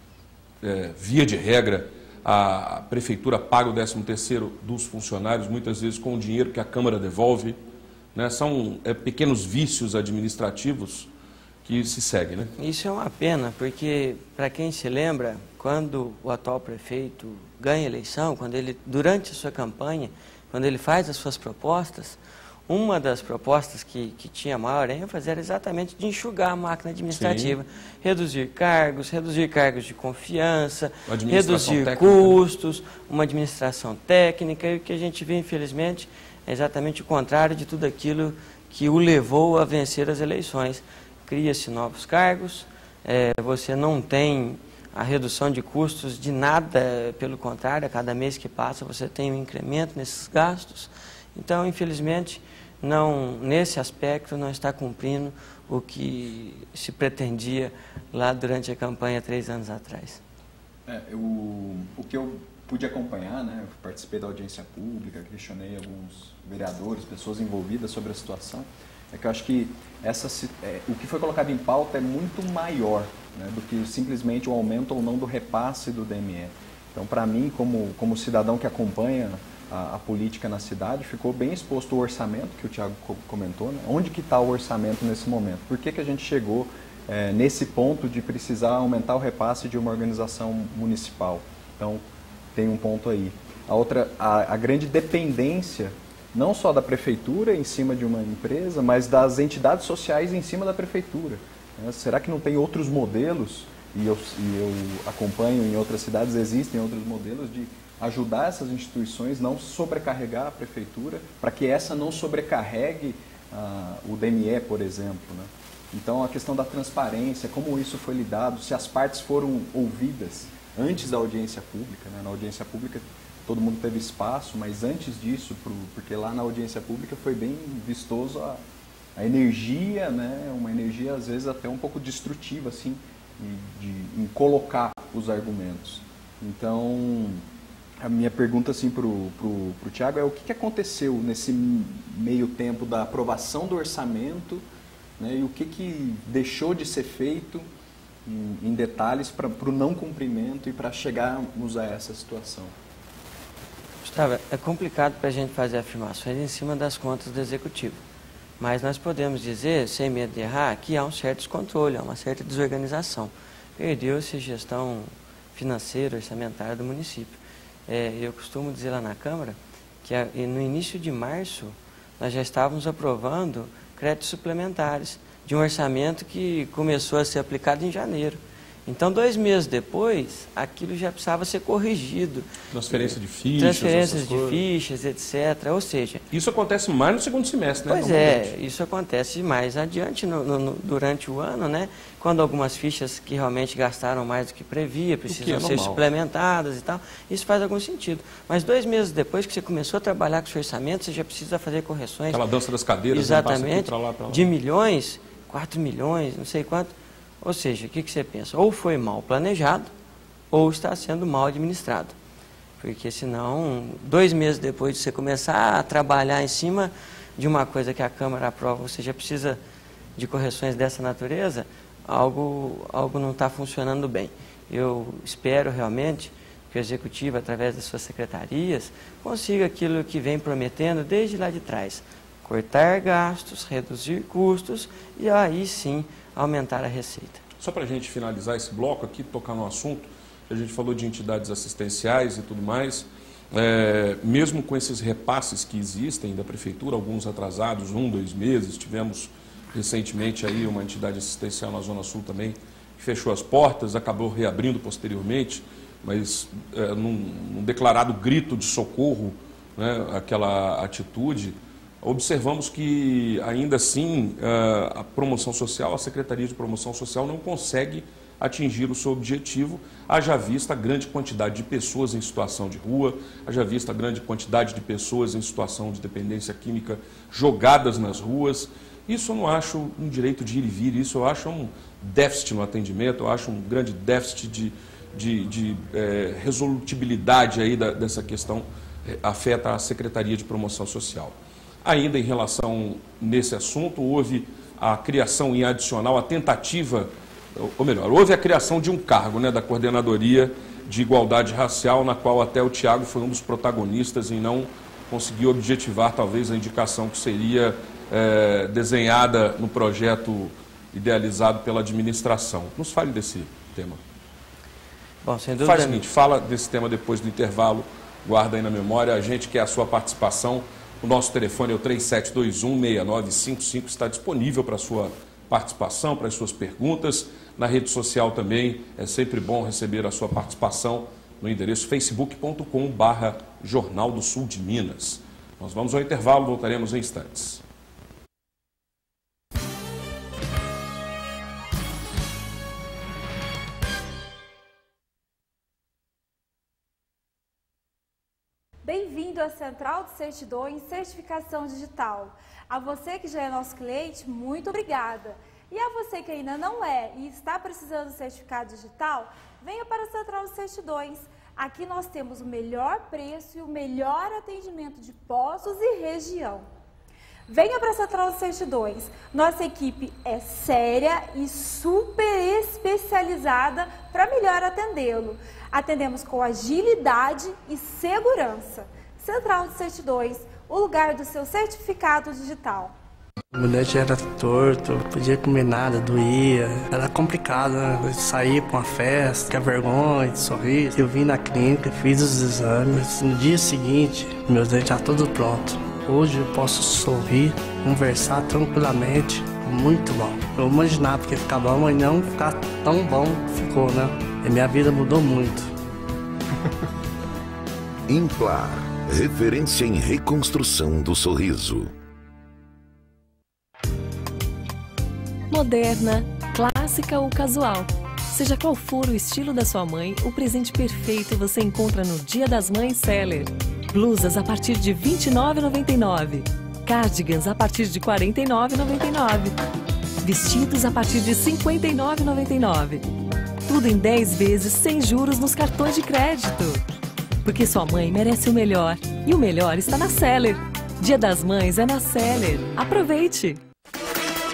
é, via de regra, a prefeitura paga o 13º dos funcionários, muitas vezes com o dinheiro que a Câmara devolve. Né? São é, pequenos vícios administrativos que se seguem. Né? Isso é uma pena, porque, para quem se lembra, quando o atual prefeito ganha eleição, quando ele, durante a sua campanha, quando ele faz as suas propostas, uma das propostas que, que tinha maior ênfase era exatamente de enxugar a máquina administrativa, Sim. reduzir cargos, reduzir cargos de confiança, reduzir técnica. custos, uma administração técnica, e o que a gente vê, infelizmente, é exatamente o contrário de tudo aquilo que o levou a vencer as eleições. Cria-se novos cargos, é, você não tem a redução de custos de nada, pelo contrário, a cada mês que passa você tem um incremento nesses gastos. Então, infelizmente, não, nesse aspecto não está cumprindo o que se pretendia lá durante a campanha três anos atrás. É, eu, o que eu pude acompanhar, né, eu participei da audiência pública, questionei alguns vereadores, pessoas envolvidas sobre a situação, é que eu acho que essa, é, o que foi colocado em pauta é muito maior né, do que simplesmente o aumento ou não do repasse do DME. Então, para mim, como, como cidadão que acompanha a, a, política na cidade, ficou bem exposto o orçamento que o Tiago comentou. Né? Onde que está o orçamento nesse momento? Por que, que a gente chegou é, nesse ponto de precisar aumentar o repasse de uma organização municipal? Então, tem um ponto aí. A outra, a, a grande dependência não só da prefeitura em cima de uma empresa, mas das entidades sociais em cima da prefeitura. Né? Será que não tem outros modelos, e eu, e eu acompanho em outras cidades, existem outros modelos de ajudar essas instituições, não sobrecarregar a prefeitura, para que essa não sobrecarregue ah, o DME, por exemplo. Né? Então, a questão da transparência, como isso foi lidado, se as partes foram ouvidas antes da audiência pública. Né? Na audiência pública, todo mundo teve espaço, mas antes disso, porque lá na audiência pública foi bem vistoso a, a energia, né? uma energia às vezes até um pouco destrutiva, assim, de, de em colocar os argumentos. Então, a minha pergunta assim para o Tiago é o que, que aconteceu nesse meio tempo da aprovação do orçamento né, e o que, que deixou de ser feito em, em detalhes para o não cumprimento e para chegarmos a essa situação. Gustavo, é complicado para a gente fazer afirmações em cima das contas do executivo. Mas nós podemos dizer, sem medo de errar, que há um certo descontrole, há uma certa desorganização. Perdeu-se a gestão financeira, orçamentária do município. É, eu costumo dizer lá na Câmara que no início de março nós já estávamos aprovando créditos suplementares de um orçamento que começou a ser aplicado em janeiro. Então, dois meses depois, aquilo já precisava ser corrigido. Transferência de fichas. Transferências de fichas, etc. Ou seja. Isso acontece mais no segundo semestre, né? Pois é, isso acontece mais adiante no, no, durante o ano, né? Quando algumas fichas que realmente gastaram mais do que previa, precisam que é ser suplementadas e tal. Isso faz algum sentido. Mas dois meses depois que você começou a trabalhar com o seu orçamento, você já precisa fazer correções. Aquela dança das cadeiras, né? Exatamente. Né? Lá, lá. De milhões, 4 milhões, não sei quanto ou seja, o que, que você pensa? Ou foi mal planejado, ou está sendo mal administrado. Porque senão, dois meses depois de você começar a trabalhar em cima de uma coisa que a Câmara aprova, você já precisa de correções dessa natureza, algo, algo não está funcionando bem. Eu espero realmente que o Executivo, através das suas secretarias, consiga aquilo que vem prometendo desde lá de trás. Cortar gastos, reduzir custos e aí sim aumentar a receita. Só para a gente finalizar esse bloco aqui, tocar no assunto, a gente falou de entidades assistenciais e tudo mais, é, mesmo com esses repasses que existem da prefeitura, alguns atrasados, um, dois meses, tivemos recentemente aí uma entidade assistencial na Zona Sul também, que fechou as portas, acabou reabrindo posteriormente, mas é, num, num declarado grito de socorro, né, aquela atitude, observamos que, ainda assim, eh, a promoção social, a Secretaria de Promoção Social não consegue atingir o seu objetivo, haja vista a grande quantidade de pessoas em situação de rua, haja vista a grande quantidade de pessoas em situação de dependência química jogadas nas ruas. Isso eu não acho um direito de ir e vir, isso eu acho um déficit no atendimento, eu acho um grande déficit de, de, de é, resolutibilidade aí da, dessa questão, é, afeta a Secretaria de Promoção Social. Ainda em relação nesse assunto, houve a criação em adicional, a tentativa, ou melhor, houve a criação de um cargo né, da Coordenadoria de Igualdade Racial, na qual até o Tiago foi um dos protagonistas em não conseguir objetivar talvez a indicação que seria é, desenhada no projeto idealizado pela administração. Nos fale desse tema. Bom, sem dúvida. Faz o seguinte, fala desse tema depois do intervalo, guarda aí na memória, a gente quer a sua participação O nosso telefone é o 3721-6955, está disponível para a sua participação, para as suas perguntas. Na rede social também é sempre bom receber a sua participação no endereço facebook.com barra Jornal do Sul de Minas. Nós vamos ao intervalo, voltaremos em instantes. À Central de Certidões Certificação Digital. A você que já é nosso cliente, muito obrigada. E a você que ainda não é e está precisando de certificado digital, venha para a Central de Certidões. Aqui nós temos o melhor preço e o melhor atendimento de postos e região. Venha para a Central de Certidões. Nossa equipe é séria e super especializada para melhor atendê-lo. Atendemos com agilidade e segurança. Central de Certidões, o lugar do seu certificado digital. O meu dente era torto, podia comer nada, doía. Era complicado, né? Sair pra uma festa, que vergonha, sorrir. Eu vim na clínica, fiz os exames. No dia seguinte, meus dentes já tudo pronto. Hoje eu posso sorrir, conversar tranquilamente. Muito bom. Eu imaginava que ia ficar bom, mas não ficar tão bom ficou, né? E minha vida mudou muito. Implar, referência em reconstrução do sorriso. Moderna, clássica ou casual. Seja qual for o estilo da sua mãe, o presente perfeito você encontra no Dia das Mães Seller. Blusas a partir de R$ 29,99. Cardigans a partir de R$ 49,99. Vestidos a partir de R$ 59,99. Tudo em 10 vezes sem juros nos cartões de crédito. Porque sua mãe merece o melhor. E o melhor está na Seller. Dia das Mães é na Seller. Aproveite!